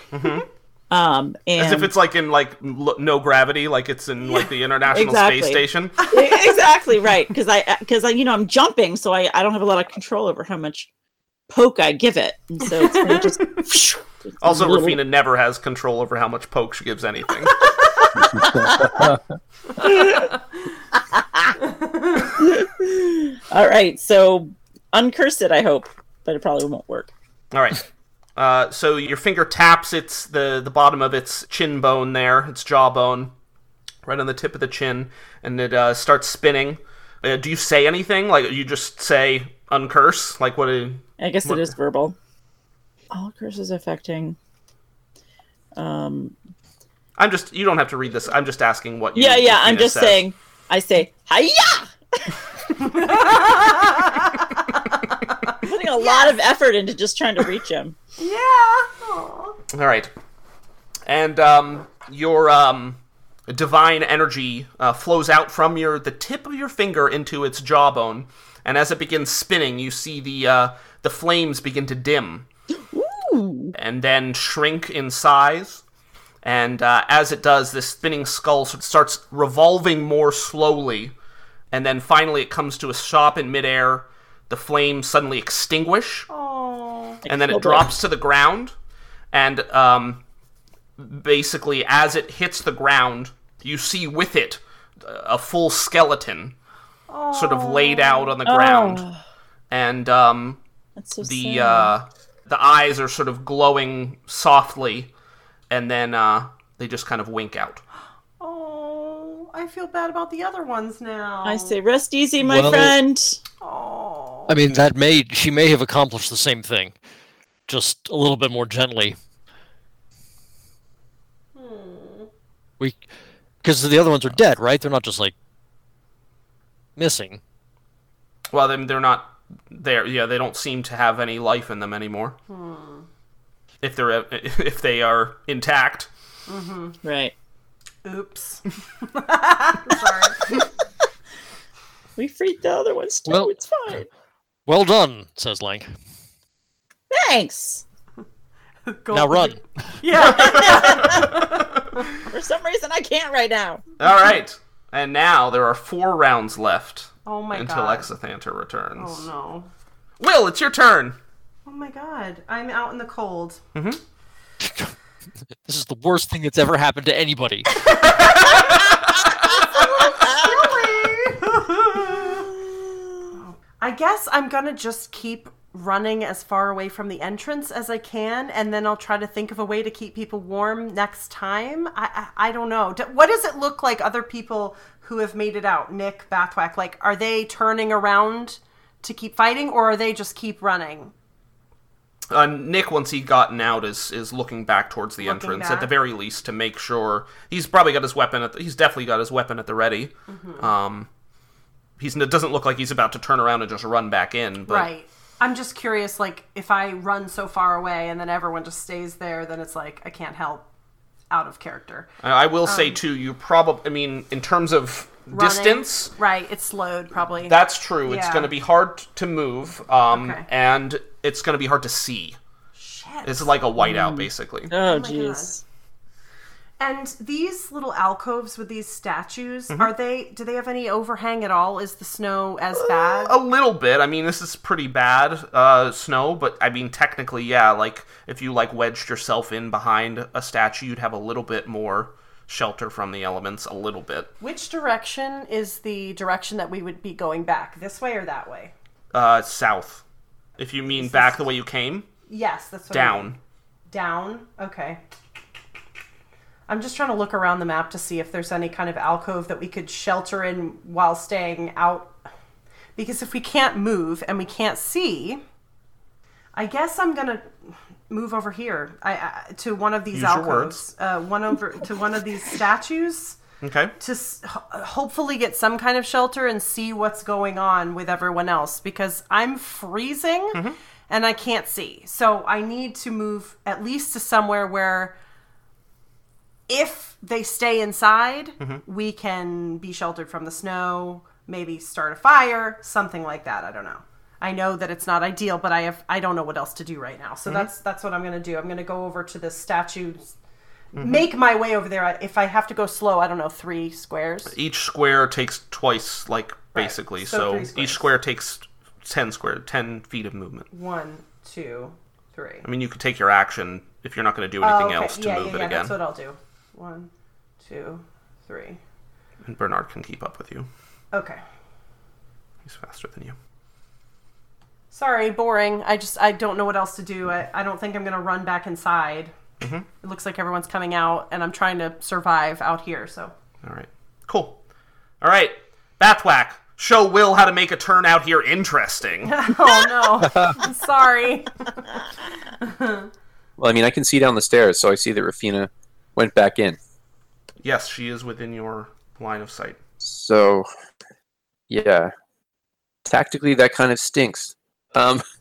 Um, and Mm-hmm. As if it's like in like l- no gravity, like it's in like the International Space exactly. Station. exactly right because I because I you know I'm jumping, so I, I don't have a lot of control over how much poke I give it, and so it's kind of just it's Also, a little- Rafina never has control over how much poke she gives anything. All right, so uncurse it, I hope, but it probably won't work. All right. Uh, so your finger taps its the the bottom of its chin bone there, its jawbone, right on the tip of the chin, and it uh, starts spinning. Uh, do you say anything? Like you just say uncurse? Like what? do- I guess it is verbal. All curses affecting. Um, I'm just. You don't have to read this. I'm just asking what. you yeah, yeah. I'm Rafina just says. saying. I say hiya. Putting a lot of effort into just trying to reach him. yeah. Aw. All right. And um, your um, divine energy uh, flows out from your the tip of your finger into its jawbone, and as it begins spinning, you see the uh, the flames begin to dim, and then shrink in size. And uh, as it does, this spinning skull sort of starts revolving more slowly, and then finally it comes to a stop in midair. The flames suddenly extinguish, and Oh, then it drops to the ground and um, basically as it hits the ground you see with it uh, a full skeleton sort of laid out on the ground and um, That's so the sad. uh, the eyes are sort of glowing softly and then uh, they just kind of wink out Oh, I feel bad about the other ones now. I say rest easy, my Well- friend. Oh. I mean, that may she may have accomplished the same thing, just a little bit more gently. We, because the other ones are dead, right? They're not just like missing. Well, then they're not there. Yeah, they don't seem to have any life in them anymore. Hmm. If they're uh, if they are intact. Right. Oops. Sorry. We freed the other ones too. Well- it's fine. Well done, says Lank. Thanks. Now run. Yeah. For some reason, I can't right now. All right, and now there are four rounds left oh my until god. Exathanter returns. Oh no. Will, it's your turn. Oh my god. I'm out in the cold. This is the worst thing that's ever happened to anybody. I guess I'm gonna just keep running as far away from the entrance as I can, and then I'll try to think of a way to keep people warm next time. I I, I don't know. D- What does it look like? Other people who have made it out, Nick Bathwack, like are they turning around to keep fighting, or are they just keep running? Uh, Nick, once he gotten out, is is looking back towards the entrance at the back. very least to make sure he's probably got his weapon. At the, he's definitely got his weapon at the ready. Mm-hmm. Um, he's it doesn't look like he's about to turn around and just run back in. But Right. I'm just curious, like if I run so far away and then everyone just stays there, then it's like I can't help out of character. I, I will say too, you probably. I mean, in terms of Um, Running- distance, Right, it's slowed probably. that's true. It's Yeah. going to be hard to move, um, Okay. and it's going to be hard to see. Shit. It's like a whiteout, Mm. basically. Oh, my jeez. And these little alcoves with these statues, are they do they have any overhang at all? Is the snow as bad? A little bit. I mean, this is pretty bad uh, snow, but I mean, technically, yeah. Like, if you like wedged yourself in behind a statue, you'd have a little bit more shelter from the elements. A little bit. Which direction is the direction that we would be going back? This way or that way? Uh, south. If you mean back the way you came, Yes, that's what I mean. down. Down. Okay. I'm just trying to look around the map to see if there's any kind of alcove that we could shelter in while staying out. Because if we can't move and we can't see, I guess I'm gonna move over here I, I, to one of these Use your alcoves, uh, one over to one of these statues Okay. to s- ho- hopefully get some kind of shelter and see what's going on with everyone else because I'm freezing and I can't see. So I need to move at least to somewhere where if they stay inside, we can be sheltered from the snow, maybe start a fire, something like that. I don't know. I know that it's not ideal, but I have I don't know what else to do right now. So that's that's what I'm going to do. I'm going to go over to this statue make my way over there. I- If I have to go slow, I don't know, three squares. Each square takes twice, like basically. So So, three squares. each square takes ten square, ten feet of movement. One, two, three. Oh, I mean, you could take your action if you're not going to do anything else to yeah, move yeah, it yeah. again. That's what I'll do. One, two, three. And Bernard can keep up with you. Okay. He's faster than you. Sorry, boring. I just I don't know what else to do. I, I don't think I'm gonna run back inside. Mm-hmm. It looks like everyone's coming out, and I'm trying to survive out here. So All right. Cool. All right. Bathwack, show Will how to make a turn out here interesting. oh no, I'm sorry. Well, I mean, I can see down the stairs, so I see that Rafina went back in. yes, she is within your line of sight. So, yeah, tactically that kind of stinks. Um,